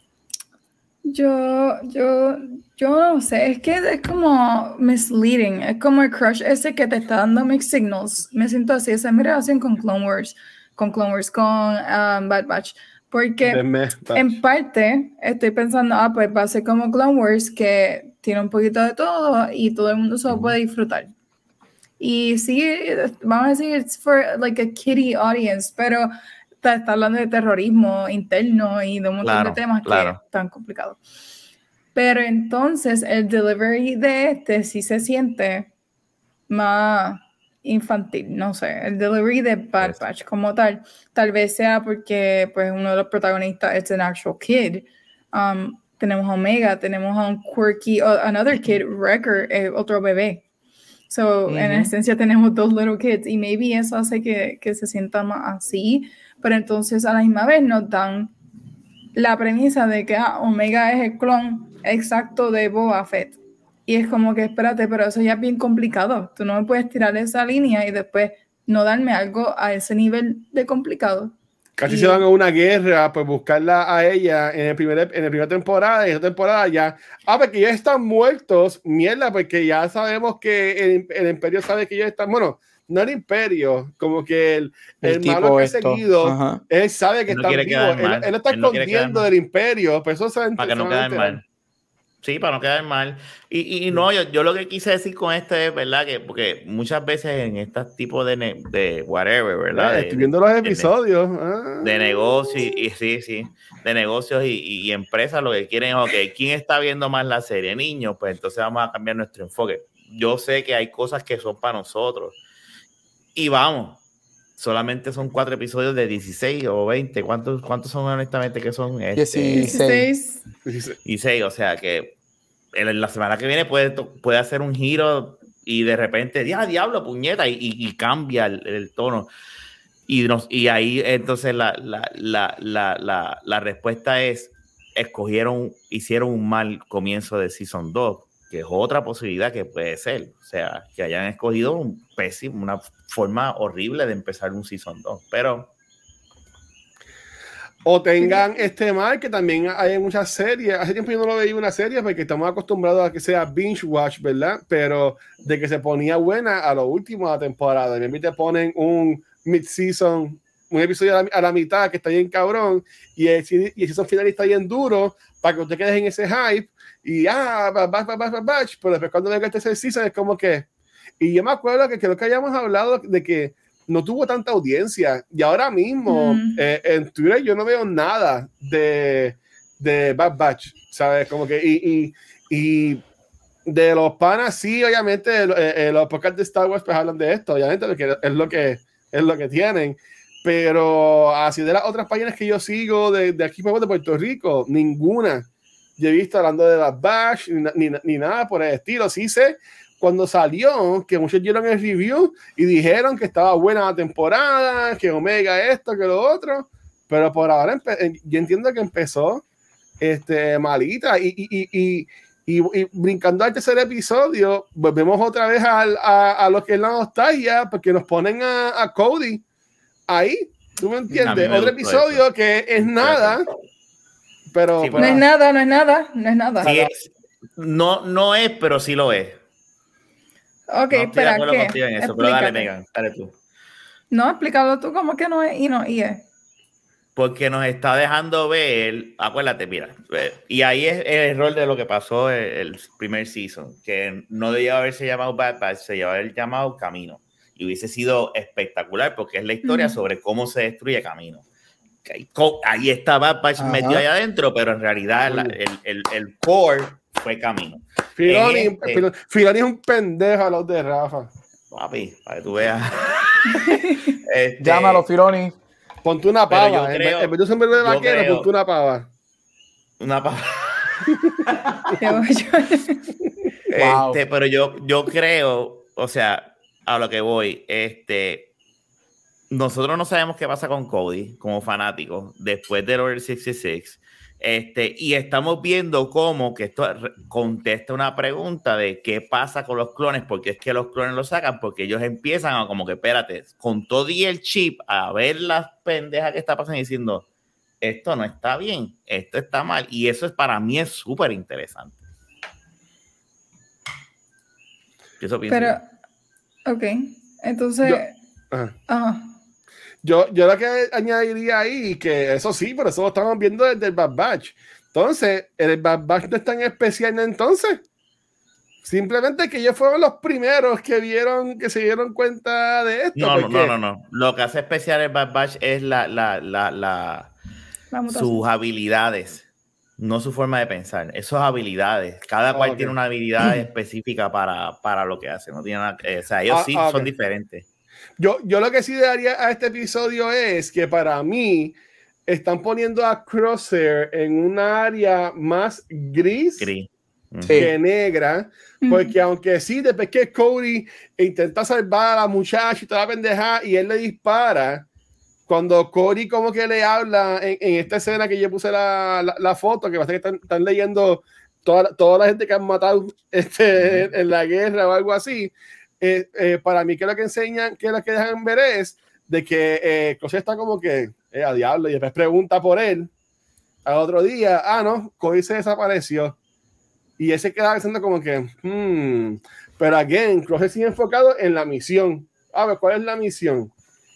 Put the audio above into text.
Yo, yo, yo no sé, es que es como misleading, es como el crush ese que te está dando mixed signals. Me siento así, esa es mi relación con Clone Wars, con Clone Wars, con um, Bad Batch. Porque en parte estoy pensando, ah, pues va a ser como Clone Wars, que tiene un poquito de todo y todo el mundo se lo puede disfrutar. Y sí, vamos a decir, it's for like a kiddie audience, pero está, está hablando de terrorismo interno y de un montón Claro, de temas claro. que están complicados. Pero entonces el delivery de este sí se siente más infantil, no sé, el delivery de Bad. Batch como tal, tal vez sea porque pues uno de los protagonistas es an actual kid. Um, tenemos a Omega, tenemos a un quirky, o- another kid, Wrecker, eh, otro bebé. So, en Ujú. esencia tenemos dos little kids y maybe eso hace que, que se sienta más así, pero entonces a la misma vez nos dan la premisa de que ah, Omega es el clon exacto de Boba Fett. Y es como que, espérate, pero eso ya es bien complicado. Tú no me puedes tirar esa línea y después no darme algo a ese nivel de complicado. Casi Y- se van a una guerra por buscarla a ella en el primer, en la primera temporada y en esta temporada ya. Ah, porque ya están muertos. Mierda, porque ya sabemos que el, el imperio sabe que ellos están. Bueno, no el imperio, como que el, el, malo que ha esto. seguido, Ajá. él sabe que no vivos. quedar Él, él está Él escondiendo del imperio. Pero eso se para que no queden mal. Sí, para no quedar mal. Y, y, no, yo, yo lo que quise decir con esto es, ¿verdad? Que porque muchas veces en estos tipos de, de whatever, ¿verdad? Eh, Estoy viendo los de- episodios. ah. de negocios y, y sí, sí, de negocios y, y- y empresas lo que quieren es, ok, ¿quién está viendo más la serie? Niños, pues entonces vamos a cambiar nuestro enfoque. Yo sé que hay cosas que son para nosotros. Y vamos, solamente son cuatro episodios de 16 o 20. ¿Cuántos, cuántos son honestamente que son? Este, 16. 16. y 6, o sea que en la semana que viene puede, puede hacer un giro y de repente, ya, diablo, puñeta, y, y- y cambia el, el tono. Y, nos, y ahí entonces la, la, la, la, la, la respuesta es, escogieron, hicieron un mal comienzo de Season 2, que es otra posibilidad que puede ser. O sea, que hayan escogido un pésimo, una forma horrible de empezar un Season 2. Pero O tengan este mal, que también hay muchas series. Hace tiempo yo no lo veía una serie porque estamos acostumbrados a que sea binge watch, ¿verdad? Pero de que se ponía buena a lo último de la temporada. Y te ponen un mid-season, un episodio a la, a la mitad que está bien cabrón. Y el, y el season final está bien duro para que usted quede en ese hype. Y ah, batch, batch, batch. Pero después cuando venga el tercer season es como que. Y yo me acuerdo que creo que hayamos hablado de que no tuvo tanta audiencia. Y ahora mismo Mm. eh, en Twitter yo no veo nada de, de Bad Batch, ¿sabes? Como que, y, y, y de los panas, sí, obviamente, eh, eh, los podcasts de Star Wars pues hablan de esto, obviamente, porque es lo que, es lo que tienen. Pero así de las otras páginas que yo sigo de, de aquí de Puerto Rico, ninguna yo he visto hablando de Bad Batch ni, ni, ni nada por el estilo. Sí sé cuando salió que muchos dieron el review y dijeron que estaba buena la temporada, que Omega esto, que lo otro, pero por ahora eh, yo entiendo que empezó este, malita y, y, y, y, brincando al tercer episodio, volvemos otra vez al- a, a lo que es la nostalgia, porque nos ponen a, a Cody ahí, ¿tú me entiendes? me Otro episodio que es nada, pero... Sí, pero- No es nada, no es nada, no es nada. sí es- no, no es, pero sí lo es. Ok, no estoy de espera, acuerdo ¿qué? contigo en eso, pero dale. Megan, dale tú. No, explícalo tú como que no es y no y es. Porque nos está dejando ver, acuérdate, mira, eh, y ahí es el error de lo que pasó el, el primer season, que no debía haberse llamado Bad Batch, se debía haber llamado Camino. Y hubiese sido espectacular porque es la historia sobre cómo se destruye Camino. Ahí Bad Batch Ajá. metido ahí adentro, pero en realidad la- el, el, el core fue Camino. Filoni, este- Filoni- Filoni es un pendejo a los de Rafa. Papi, para que tú veas. Este, Llámalo, Filoni. Ponte una Pero yo pava. en creo- vez- en vez de un sombrero de vaquero, creo- ponte una pava. Una pa- Yo- yo- Wow. Este, pero yo, yo creo, o sea, a lo que voy, este, nosotros no sabemos qué pasa con Cody como fanáticos después del Order 66. Este, y estamos viendo cómo que esto contesta una pregunta de qué pasa con los clones, porque es que los clones lo sacan, porque ellos empiezan a como que, espérate, con todo y el chip, a ver las pendejas que está pasando diciendo, esto no está bien, esto está mal, y eso es para mí es súper interesante. Eso Pero, ok. Entonces, Yo-. Yo, yo lo que añadiría ahí, que eso sí, pero eso lo estamos viendo desde el Bad Batch. Entonces, el Bad Batch no es tan especial entonces. Simplemente que ellos fueron los primeros que vieron, que se dieron cuenta de esto. No, no, porque- no, no, no. Lo que hace especial el Bad Batch es la, la, la, la, sus habilidades, no su forma de pensar. Esas habilidades. Cada Ah, cual tiene una habilidad específica para, para lo que hace. No tiene nada, que- o sea, ellos Ah, sí ah, son diferentes. Yo, yo lo que sí daría a este episodio es que para mí están poniendo a Crosshair en un área más gris Gris. Ujú. Sí. que negra. Porque aunque sí, después que Cody intenta salvar a la muchacha y toda la pendeja y él le dispara, cuando Cody como que le habla en, en esta escena que yo puse la, la, la foto, que parece que están, están leyendo toda, toda la gente que han matado este, en, en la guerra o algo así, eh, eh, para mí que lo que enseñan, que lo que dejan ver es de que eh, Crosshair está como que eh, a diablo y después pregunta por él al otro día, ah no, Cody se desapareció y ese se queda pensando como que, hmm, pero again, Crosshair sigue enfocado en la misión. A ver, ¿cuál es la misión?